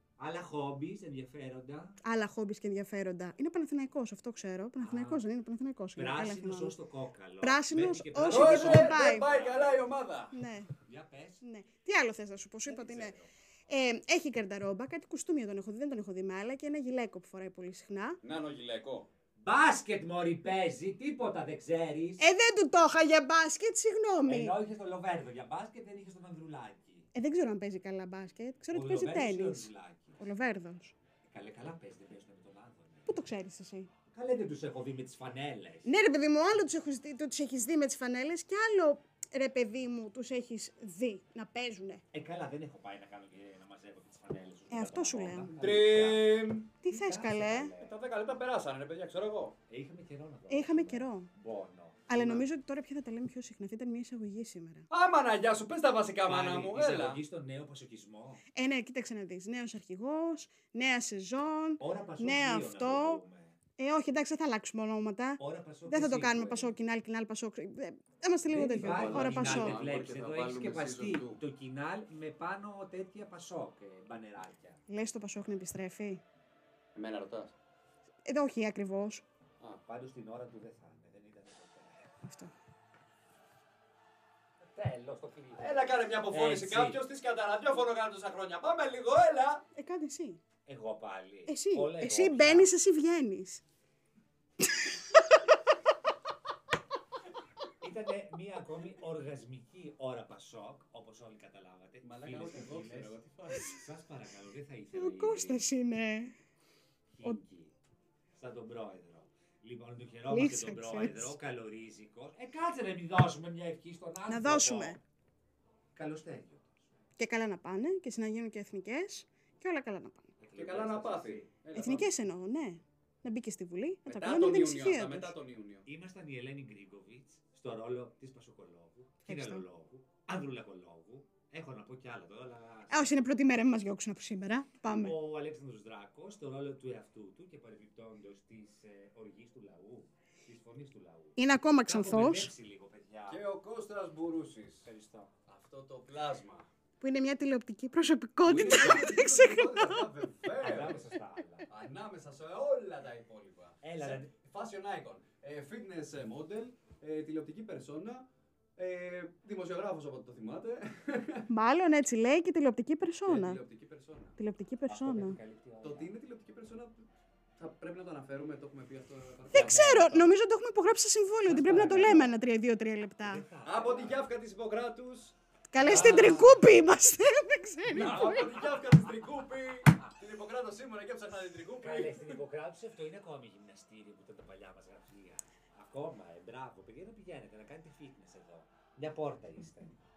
Άλλα χόμπι, ενδιαφέροντα. Άλλα χόμπι και ενδιαφέροντα. Είναι Παναθηναϊκό, αυτό ξέρω. Παναθηναϊκό Α. δεν είναι Παναθηναϊκό. Πράσινο ω το κόκαλο. Πράσινος Μπαίνει και ως πράσινο. Όσο και Όχι, δεν δεν πάει. πάει καλά η ομάδα. Ναι, Για πες. ναι. Τι άλλο θε να σου πω, σου είπα ότι είναι. Ε, έχει καρνταρόμπα, κάτι κουστούμια τον έχω δει, δεν τον έχω δει με άλλα και ένα γυλαίκο που φοράει πολύ συχνά. Νάνο γυλαίκο. Μπάσκετ μωρή παίζει, τίποτα δεν ξέρει. Ε, δεν του το είχα για μπάσκετ, συγγνώμη. Ενώ είχε τον Λοβέρδο για μπάσκετ, δεν είχε τον Ανδρουλάκη. Ε, δεν ξέρω αν παίζει καλά μπάσκετ, ξέρω Ο ότι παίζει Λοβέρδος ή ο τέννη. Ανδρουλάκης? Ε, Ο Λοβέρδο. Καλέ, καλά παίζει, δεν παίζουν με τον Άδωνη. Πού το ξέρει εσύ. Καλέ, δεν του έχω δει με τι φανέλε. Ναι, ρε παιδί μου, άλλο του έχεις, δει- το- τους έχεις δει με τι φανέλε και άλλο ρε παιδί μου του έχει δει να παίζουν. Ε, καλά, δεν έχω πάει να κάνω και να μαζεύω και τι φανέλε. Ε, αυτό σου λέω. Τριμ. Τι θε, καλέ. Ε, Τα 10 λεπτά περάσανε, ρε παιδιά, ξέρω εγώ. Είχαμε καιρό να το Ε, Είχαμε κάνουμε. καιρό. Μπόνο. Αλλά Ναι. νομίζω ότι τώρα πια θα τα λέμε πιο συχνά. Αυτή ήταν μια εισαγωγή σήμερα. Άμα να γεια σου, πε τα βασικά, μάνα Πάλι μου. Έλα. Εισαγωγή στον νέο πασοκισμό. Ε, ναι, κοίταξε να δει. Νέο αρχηγό, νέα σεζόν. Ώρα πασοκ. Ναι, δύο, να το αυτό. πούμε. Ε, όχι, εντάξει, δεν θα αλλάξουμε ονόματα. Ώρα πασοκ. Δεν θα το εσύ, κάνουμε ε. πασό, κοινάλ, κοινάλ, πασό. Ε, Είμαστε λίγο Δεν τέτοιο. υπάρχει Ώρα κοινάλ, πασό. δεν βλέπεις. Και θα Εδώ έχει βάλουμε σκεπαστεί season two. το κοινάλ με πάνω τέτοια πασόκ ε, μπανεράκια. Λε το πασόχ να επιστρέφει. Εμένα ρωτά. Ε, δε, όχι ακριβώ. Πάντω την ώρα του δεν θα είναι, δεν ήταν Αυτό. ποτέ. Τέλο το κλείνω. Έλα, κάνε μια αποφώνηση. Έτσι. Κάποιο τη καταραδιόφωνο κάνει τόσα χρόνια. Πάμε λίγο, έλα. Ε, κάντε εσύ. Εγώ πάλι. Εσύ, Όλα εγώ εσύ πια. μπαίνει, εσύ βγαίνει. Ήταν μία ακόμη οργασμική ώρα Πασόκ, όπω όλοι καταλάβατε. Μαλάκα, ούτε εγώ ξέρω, εγώ τι Σα παρακαλώ, δεν θα ήθελα. Ο λίγη Κώστα είναι. Ο- χίνκι Σαν τον πρόεδρο. Λοιπόν, τον χαιρόμαστε Λύσαξες. τον πρόεδρο, καλορίζικο. Ε, κάτσε να μην δώσουμε μια ευχή στον άνθρωπο. δώσουμε. Καλωστέγιο. Και καλά να πάνε και συναγίνουν και εθνικέ. Και όλα καλά να πάνε. Και καλά να πάθει. Έλα, Εθνικέ εννοώ, ναι. Να μπει και στη Βουλή, να πάμε. τα Μετά ακούνε με τον την Ιούνιο. ησυχία αυτά, του. Μετά τον Ιούνιο. Ήμασταν η Ελένη Γκρίγκοβιτ στο ρόλο τη Πασοκολόγου, Ευχαριστώ. Κυραλολόγου, Ανδρουλακολόγου. Έχω να πω κι άλλα τώρα, αλλά. Α, όχι, είναι πρώτη μέρα, μην μα διώξουν από σήμερα. Πάμε. Ο Αλέξανδρος Δράκος στο ρόλο του εαυτού του και παρεμπιπτόντως της ε, οργής του λαού, της φωνής του λαού. Είναι ακόμα Τα έχω ξανθό, μπερδέψει λίγο, παιδιά. Και ο Κώστα Μπουρούση. Ευχαριστώ. Αυτό το πλάσμα. που είναι μια τηλεοπτική προσωπικότητα. Δεν ξεχνάω. ξεχνάω. Ανάμεσα στα άλλα. Ανάμεσα σε όλα τα υπόλοιπα. Έλα, σε ρε. Fashion icon. ε, Fitness ε, model. ε, Τηλεοπτική περσόνα. ε, Δημοσιογράφος από ό,τι το θυμάται. Μάλλον έτσι λέει και τηλεοπτική Ε, περσόνα. Τηλεοπτική περσόνα. Τηλεοπτική Αυτό περσόνα. καλύπτει όλα. Το ότι είναι τηλεοπτική περσόνα θα πρέπει να το αναφέρουμε, το έχουμε πει αυτό. Δεν ξέρω, νομίζω το έχουμε υπογράψει σε συμβόλαιο ότι πρέπει να το λέμε ένα 3-2-3 Δεν λεπτά. θα Από τη γιάφκα της Ιπποκράτους. Καλέ στην τρικούπη είμαστε, δεν ξέρει. Από τη γιάφκα της Τρικούπη. Την Ιπποκράτο σήμερα και ψάχνα την Τρικούπη. Καλέ στην υποκράτηση, αυτό είναι ακόμη γυμναστήριο που ήταν τα παλιά μας γραφεία. Ακόμα, ε, μπράβο, παιδιά να πηγαίνετε να κάνετε fitness εδώ. Μια πόρτα είστε.